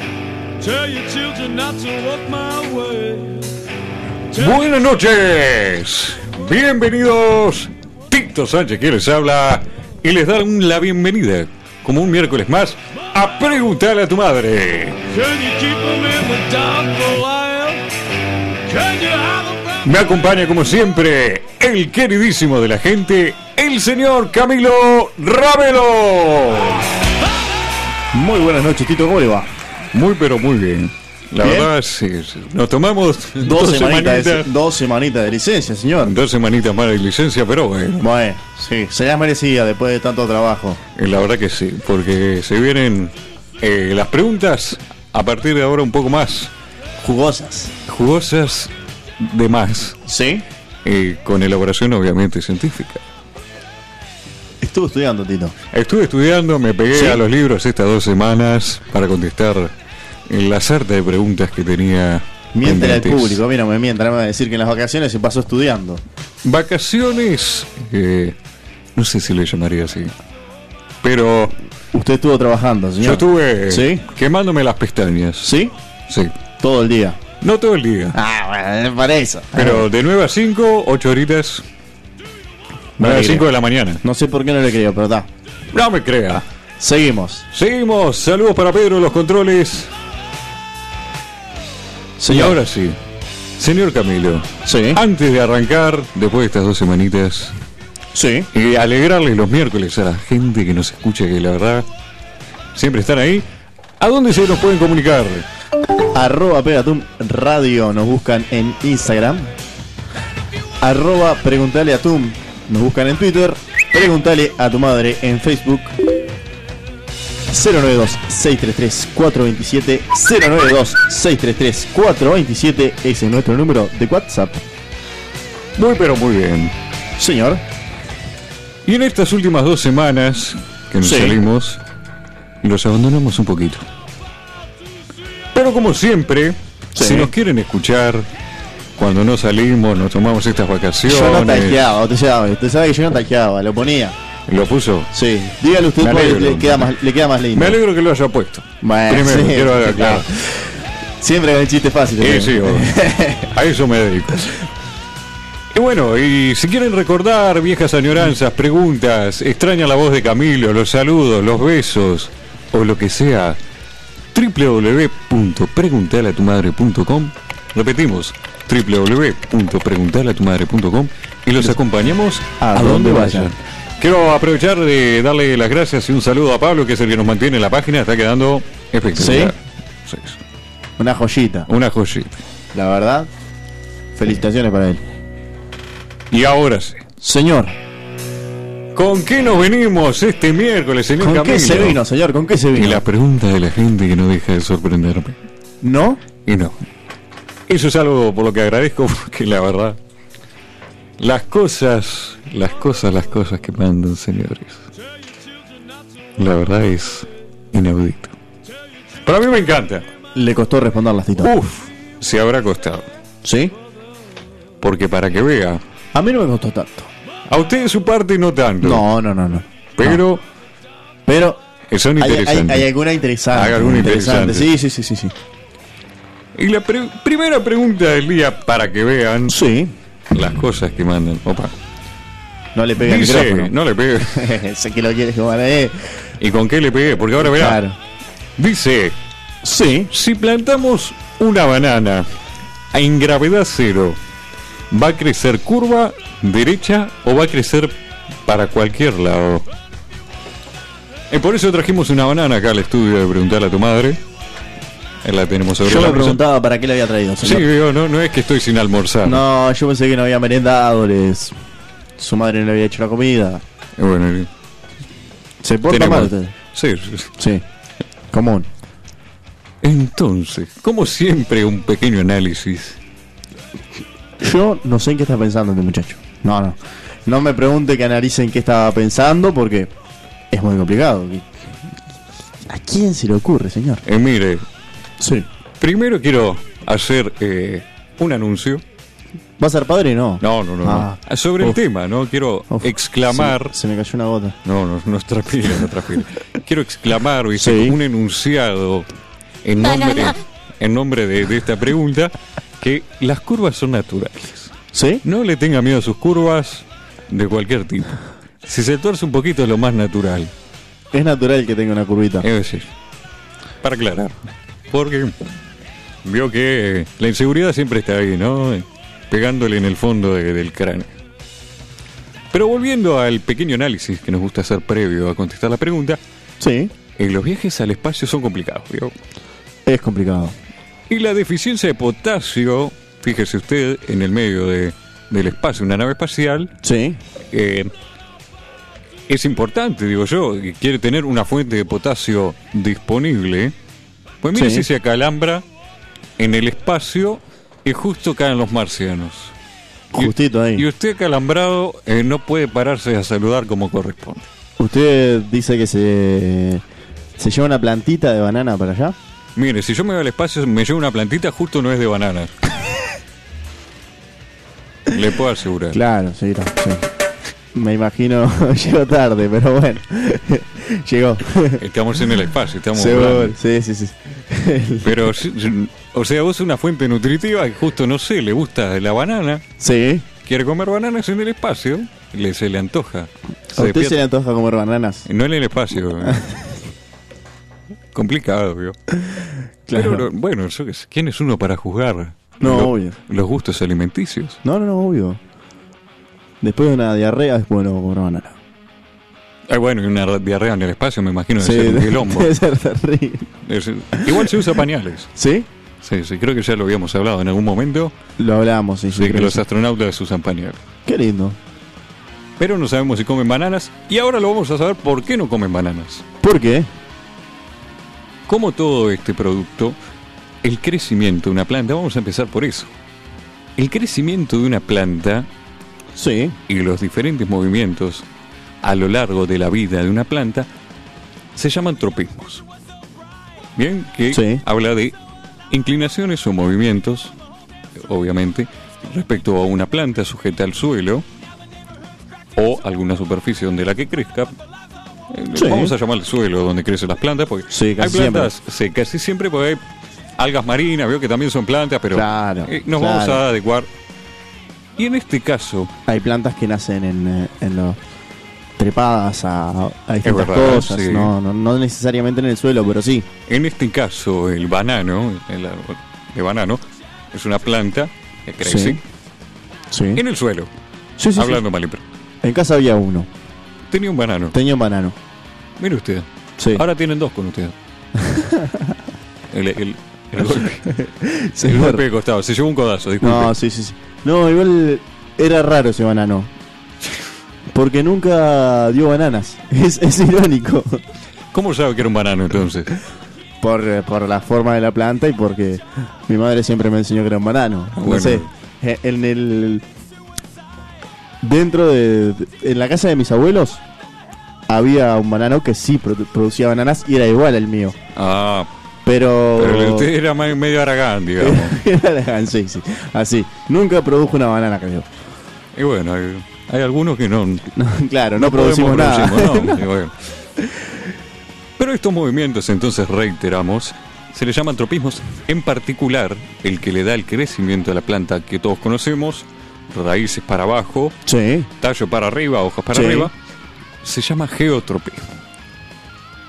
tell your children not to walk my way. Buenas noches, bienvenidos. Tito Sánchez que les habla y les da un- la bienvenida, como un miércoles más, a preguntarle a tu madre. Can you keep them in the dark for a while? Can you hide 'em from Me acompaña como siempre el queridísimo de la gente, el señor Camilo Ravelo. Muy buenas noches, Tito, ¿cómo le va? Muy pero muy bien. La Bien. verdad, sí, sí. nos tomamos Dos, dos, semanitas, de- semanitas, dos semanitas de licencia, señor. dos semanitas más de licencia, pero bueno. Bueno, sí, se las merecía después de tanto trabajo. Eh, La verdad que sí, porque se vienen eh, las preguntas a partir de ahora un poco más Jugosas. jugosas de más, ¿Sí? eh, con elaboración obviamente científica. Estuve estudiando, Tito. Estuve estudiando, me pegué ¿Sí? a los libros estas dos semanas para contestar eh, la sarta de preguntas que tenía. Mienten al pendientes. público, a mí no me mientan, no me van a decir que en las vacaciones se pasó estudiando. Vacaciones, eh, no sé si le llamaría así, pero Usted estuvo trabajando, señor. yo estuve eh, ¿Sí? quemándome las pestañas. ¿Sí? Sí. Todo el día. No todo el día. Ah, bueno, para eso. Pero de 9 a 5, 8 horitas. Me 9 a alegro. 5 de la mañana. No sé por qué no le creo, pero está. No me crea. Seguimos. Seguimos. Saludos para Pedro, los controles. Y Señor. ahora sí. Señor Camilo, Sí. antes de arrancar, después de estas dos semanitas, Sí. y alegrarles los miércoles a la gente que nos escucha, que la verdad siempre están ahí, ¿a dónde se nos pueden comunicar? Arroba Pegatum Radio nos buscan en Instagram. Arroba Preguntale a Tum nos buscan en Twitter. Preguntale a tu madre en Facebook. 092-633-427 092-633-427 Ese es nuestro número de WhatsApp Muy, pero muy bien. Señor Y en estas últimas dos semanas que nos Sí. salimos, los abandonamos un poquito. Pero como siempre, Sí. si nos quieren escuchar, cuando no salimos, nos tomamos estas vacaciones. Yo no tajeaba, usted sabe, usted sabe que yo no tajeaba, lo ponía Lo puso. Sí, dígale usted Me cuál alegro. le queda más, le queda más lindo Me alegro que lo haya puesto. Bueno, Primero, sí. quiero aclarar. Siempre con el chiste fácil Sí, también. sí, bueno. a eso me dedico. Y bueno, y si quieren recordar viejas añoranzas, preguntas, extraña la voz de Camilo, los saludos, los besos o lo que sea, www.preguntalatumadre.com. Repetimos, www.preguntalatumadre.com y los acompañamos A a, donde donde vayan. vayan. Quiero aprovechar de darle las gracias y un saludo a Pablo, que es el que nos mantiene en la página, está quedando espectacular. Sí, sí. Una joyita Una joyita. La verdad, felicitaciones para él. Y ahora sí. Señor, ¿Con qué nos venimos este miércoles, señor ¿con qué Camilo? se vino, señor? ¿Con qué se Y vino? la pregunta de la gente que no deja de sorprenderme. ¿No? Y no. Eso es algo por lo que agradezco, porque la verdad. Las cosas, las cosas, las cosas que mandan, señores. La verdad es inaudito. Para mí me encanta. Le costó responderlas, Tito. Uf, se habrá costado. ¿Sí? Porque para que vea, A mí no me costó tanto. a usted de su parte no tanto. No, no, no, no. Pero Pero son hay, hay- interesantes. hay alguna interesante. Hay alguna interesante. Sí, sí, sí, sí, sí. Y la pre- primera pregunta del día para que vean Sí. las cosas que mandan. Opa. No le pegué Dice, el micrófono. no le pegué. sé que lo quieres jugar, eh. ¿Y con qué le pegué? Porque ahora verá. Claro. Dice, Sí. si plantamos una banana en gravedad cero, ¿va a crecer curva, derecha o va a crecer para cualquier lado? Y por eso trajimos una banana acá al estudio de preguntarle a tu madre. Ahí La tenemos sobre Yo la me mesa. preguntaba para qué le había traído, Sí, señor. digo, no, no es que estoy sin almorzar. No, yo pensé que no había merendado, les... Su madre no le había hecho la comida. Y Eh, Bueno, y Se porta tenemos- mal usted. Sí, sí, sí. Sí. Común. Entonces, como siempre, un pequeño análisis. Yo no sé en qué está pensando este muchacho. No, no. No me pregunte que analicen qué estaba pensando porque es muy complicado. ¿A quién se le ocurre, señor? Eh, mire, Sí. primero quiero hacer eh, un anuncio ¿Va a ser padre? No. No, no, no. no. Ah. Ah, Sobre el Uf. tema, ¿no? Quiero Uf, exclamar. Se, se me cayó una gota. No, no, no transpire, no transpire. Quiero exclamar, o hice Sí. como un enunciado en nombre, en nombre de, de esta pregunta, que las curvas son naturales. ¿Sí? No le tenga miedo a sus curvas de cualquier tipo. Si se tuerce un poquito es lo más natural. Es natural que tenga una curvita. Es decir, para aclarar. Porque vio que la inseguridad siempre está ahí, ¿no? Pegándole en el fondo de- del cráneo. Pero volviendo al pequeño análisis que nos gusta hacer previo a contestar la pregunta, Sí. eh, los viajes al espacio son complicados, ¿vio? Es complicado. Y la deficiencia de potasio, fíjese usted, en el medio de- del espacio, una nave espacial, Sí. eh, es importante, digo yo, que quiere tener una fuente de potasio disponible. Pues mire Sí. si se acalambra en el espacio y justo caen los marcianos. Y- Justito ahí. Y usted acalambrado eh, no puede pararse a saludar como corresponde. Usted dice que se, se lleva una plantita de banana para allá. Mire, si yo me voy al espacio, me llevo una plantita, justo no es de banana. Le puedo asegurar. Claro, sí, no, sí. Me imagino, llegó tarde, pero bueno. llegó. Estamos en el espacio, estamos Seguro. volando. Sí, sí, sí. Pero, sí, sí, o sea, vos una fuente nutritiva y justo, no sé, le gusta la banana, sí. quiere comer bananas en el espacio, le, se le antoja. ¿A Se usted se le despierta- antoja comer bananas? No en el espacio. eh. Complicado, vio. Claro. Pero, no, bueno, yo qué sé, ¿quién es uno para juzgar No, lo- obvio. los gustos alimenticios? No, no, no, obvio. Después de una diarrea, después no comer banana. Ah, bueno, y una diarrea en el espacio, me imagino, debe ser un quilombo. debe ser terrible. Es- igual se usa pañales. ¿Sí? Sí, sí, creo que ya lo habíamos hablado en algún momento, Lo hablamos, sí, sí, de que creo los que sí. astronautas usan pañales. Qué lindo. Pero no sabemos si comen bananas y ahora lo vamos a saber por qué no comen bananas. ¿Por qué? Como todo este producto, el crecimiento de una planta, vamos a empezar por eso. El crecimiento de una planta Sí. y los diferentes movimientos a lo largo de la vida de una planta se llaman tropismos. Bien, que Sí. habla de inclinaciones o movimientos, obviamente, respecto a una planta sujeta al suelo o alguna superficie donde la que crezca. Eh, Sí. Vamos a llamarle suelo donde crecen las plantas, porque Sí, casi hay plantas, sí, casi siempre porque hay algas marinas, veo que también son plantas, pero Claro, eh, nos claro. vamos a adecuar. Y en este caso, Hay plantas que nacen en, eh, en los trepadas a, a distintas verdad, cosas. sí. No, no, no necesariamente en el suelo, pero sí. En este caso, el banano, el árbol de banano, es una planta que crece Sí. Sí. en el suelo, Sí, sí, sí. hablando mal y pronto. En casa había uno. Tenía un banano. Tenía un banano. Mire usted. Sí. Ahora tienen dos con usted. el, el- el golpe, Sí, el claro. golpe de costado. Se llevó un codazo, disculpe. No, sí, sí, sí. No, igual era raro ese banano. Porque nunca dio bananas. Es, es irónico. ¿Cómo sabe que era un banano entonces? Por, eh, por la forma de la planta y porque mi madre siempre me enseñó que era un banano. Bueno. No sé. eh, En el. Dentro de. En la casa de mis abuelos había un banano que sí produ- producía bananas y era igual al mío. Ah, Pero. pero el de usted era ma- medio aragán, digamos. Era- sí, sí. Así. Nunca produjo una banana, creo. y bueno, hay, hay algunos que no, No, claro, no, podemos producimos nada. producimos, no, y bueno. Pero estos movimientos, entonces reiteramos, se le llaman tropismos, en particular el que le da el crecimiento a la planta que todos conocemos, raíces para abajo, Sí. tallo para arriba, hojas para Sí. arriba, se llama geotropismo.